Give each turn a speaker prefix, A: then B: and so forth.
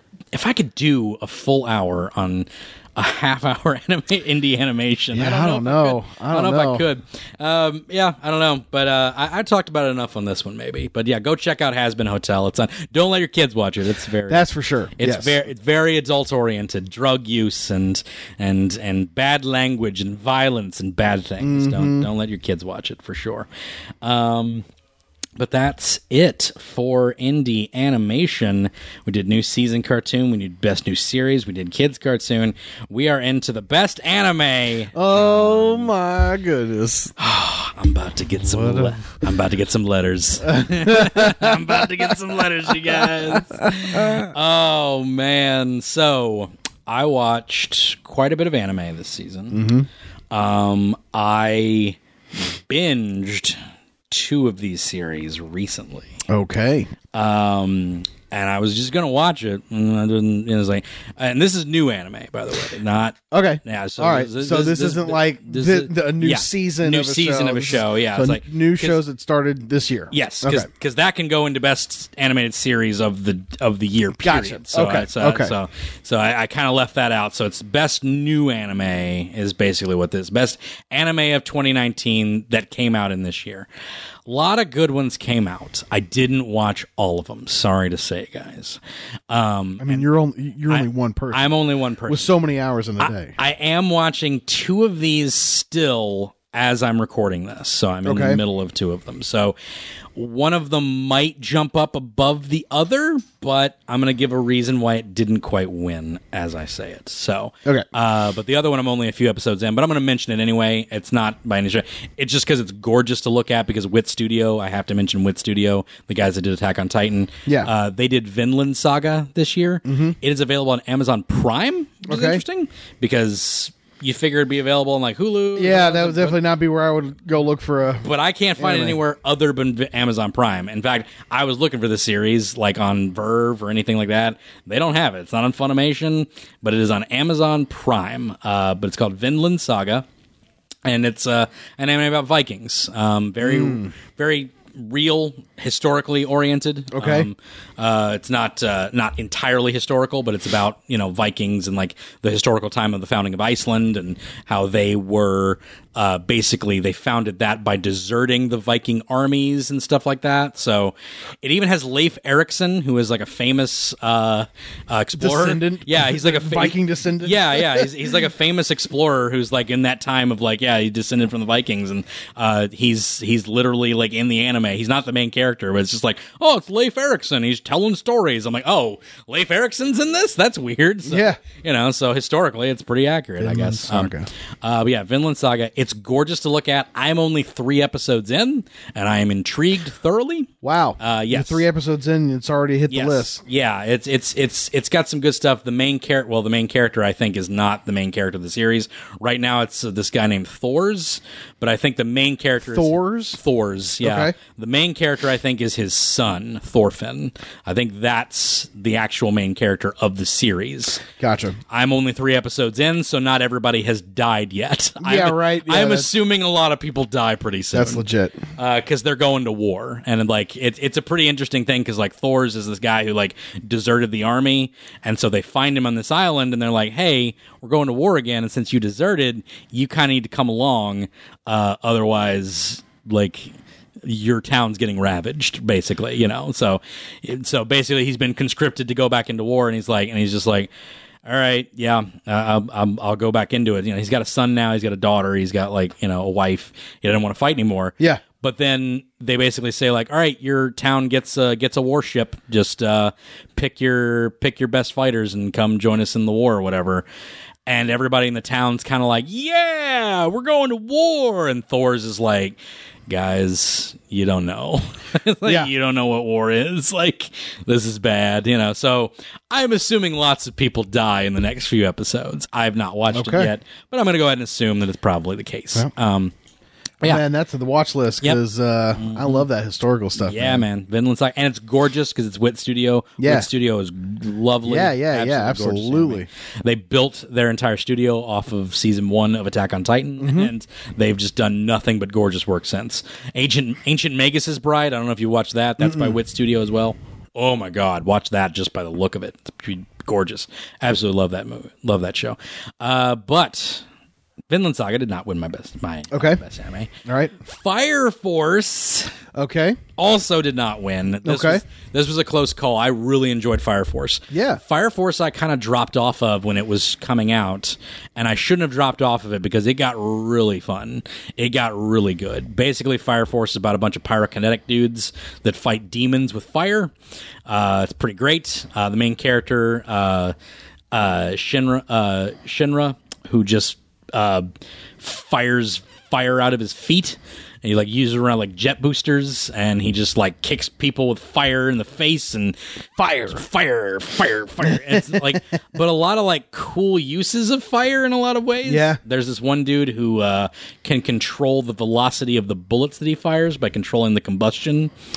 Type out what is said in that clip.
A: if I could do a full hour on a half hour anime, indie animation.
B: Yeah, I don't know.
A: if I, could. I don't know, if I could. Um, yeah, I don't know. But uh, I, I talked about it enough on this one, maybe. But yeah, go check out Has Been Hotel. It's on. Don't let your kids watch it. It's very.
B: That's for sure.
A: It's
B: Yes.
A: very it's very adult oriented, drug use and and and bad language and violence and bad things.
B: Mm-hmm.
A: Don't don't let your kids watch it for sure. Um, but that's it for indie animation. We did new season cartoon. We did best new series. We did kids cartoon. We are into the best anime.
B: Oh my goodness.
A: I'm about to get some. Le- I'm about to get some letters. I'm about to get some letters, you guys. Oh man! So I watched quite a bit of anime this season. Um, I binged two of these series recently.
B: Okay.
A: Um, and I was just gonna watch it, and I didn't. And it was like, and this is new anime, by the way, not
B: Okay.
A: yeah. So
B: All right. so this, isn't like
A: this
B: the,
A: is-
B: the, a new
A: yeah,
B: season,
A: new
B: of a
A: season
B: show.
A: of a show. Yeah,
B: So
A: it's like
B: new
A: 'cause-
B: shows that started this year.
A: Yes,
B: Okay.
A: because that can go into best animated series of the of the year period.
B: Gotcha.
A: So
B: Okay,
A: I, so,
B: okay.
A: So so I, I kind of left that out. So it's best new anime is basically what this best anime of 2019 that came out in this year. A lot of good ones came out. I didn't watch all of them. Sorry to say, guys. Um,
B: I mean, you're only you're only one person
A: I'm only one person.
B: with so many hours in a day.
A: I am watching two of these still as I'm recording this. So I'm in
B: Okay.
A: the middle of two of them. So one of them might jump up above the other, but I'm going to give a reason why it didn't quite win as I say it. So,
B: Okay.
A: Uh, but the other one, I'm only a few episodes in, but I'm going to mention it anyway. It's not by any stretch. It's just because it's gorgeous to look at because Wit Studio, I have to mention Wit Studio, the guys that did Attack on Titan.
B: Yeah. Mm-hmm.
A: Uh, they did Vinland Saga this year. It is available on Amazon Prime, which is
B: Okay.
A: interesting because you figure it'd be available on like Hulu.
B: yeah, that would definitely not be where I would go look for a.
A: But I can't find it
B: Anime.
A: anywhere other than Vi- Amazon Prime. In fact, I was looking for the series like on Verve or anything like that. They don't have it. It's not on Funimation, but it is on Amazon Prime. Uh, but it's called Vinland Saga, and it's uh, an anime about Vikings. Um, very,
B: Hmm.
A: very real, historically oriented.
B: Okay.
A: Um, uh, it's not uh, not entirely historical, but it's about you know Vikings and like the historical time of the founding of Iceland and how they were uh, basically they founded that by deserting the Viking armies and stuff like that. So it even has Leif Erikson, who is like a famous uh, uh, explorer.
B: Descendant.
A: Yeah, he's like a fa-
B: Viking descendant.
A: Yeah, yeah, he's, he's like a famous explorer who's like in that time of like yeah he descended from the Vikings and uh, he's he's literally like in the anime. He's not the main character, but it's just like oh it's Leif Erikson. He's telling stories. I'm like oh Leif Erikson's in this. That's weird. So,
B: Yeah.
A: you know. So historically, it's pretty accurate, I
B: Vinland
A: guess. Um,
B: Saga.
A: uh, but yeah, Vinland Saga. It's gorgeous to look at. I'm only three episodes in, and I am intrigued thoroughly.
B: Wow.
A: Uh,
B: You're
A: yes.
B: three episodes in, it's already hit
A: Yes.
B: the list.
A: Yeah, it's it's it's it's got some good stuff. The main character, well, the main character I think is not the main character of the series right now. It's uh, this guy named Thor's, but I think the main character is-
B: Thor's?
A: Thor's, yeah.
B: Okay.
A: The main character I think is his son Thorfinn. I think that's the actual main character of the series.
B: Gotcha.
A: I'm only three episodes in, so not everybody has died yet.
B: Yeah,
A: I'm,
B: right. Yeah,
A: I'm
B: that's-
A: assuming a lot of people die pretty soon
B: That's legit.
A: because uh, they're going to war and like it's it's a pretty interesting thing because like thor's is this guy who like deserted the army and so they find him on this island and they're like hey we're going to war again and since you deserted you kind of need to come along uh, otherwise like your town's getting ravaged basically you know so so basically he's been conscripted to go back into war and he's like and he's just like all right, yeah, uh, I'll, I'll- I'll go back into it. You know, he's got a son now, he's got a daughter, he's got like you know a wife. He doesn't want to fight anymore.
B: Yeah.
A: But then they basically say like, "All right, your town gets a gets a warship. Just uh, pick your pick your best fighters and come join us in the war or whatever." And everybody in the town's kind of like, "Yeah, we're going to war." And Thor's is like, "Guys, you don't know. like,
B: Yeah.
A: You don't know what war is. Like this is bad, you know." So I'm assuming lots of people die in the next few episodes. I've not watched
B: Okay.
A: it yet, but I'm going to go ahead and assume that it's probably the case. Um, Yeah.
B: Man, that's the watch list
A: Yep. Mm-hmm.
B: because uh, I love that historical stuff.
A: Yeah, man. Vinland Saga. And it's gorgeous because it's Wit Studio.
B: Yeah.
A: Wit Studio is lovely.
B: Yeah, yeah, yeah,
A: gorgeous
B: absolutely.
A: anime. They built their entire studio off of season one of Attack on Titan,
B: Mm-hmm.
A: and they've just done nothing but gorgeous work since. Ancient, Ancient Magus's Bride. I don't know if you watched that. That's by Wit Studio as well. Oh my God. Watch that just by the look of it. It's pretty gorgeous. Absolutely love that movie. Love that show. Uh, but Vinland Saga did not win my best. My
B: Okay.
A: best anime.
B: All right.
A: Fire Force
B: Okay.
A: also did not win. This
B: Okay.
A: was, this was a close call. I really enjoyed Fire Force.
B: Yeah.
A: Fire Force I kind of dropped off of when it was coming out, and I shouldn't have dropped off of it because it got really fun. It got really good. Basically, Fire Force is about a bunch of pyrokinetic dudes that fight demons with fire. Uh, it's pretty great. Uh, the main character, uh, uh, Shinra, uh, Shinra, who just uh, fires fire out of his feet. And he like uses around like jet boosters, and he just like kicks people with fire in the face and fire, fire, fire, fire. And It's like, but a lot of like cool uses of fire in a lot of ways.
B: Yeah.
A: there's this one dude who uh, can control the velocity of the bullets that he fires by controlling the combustion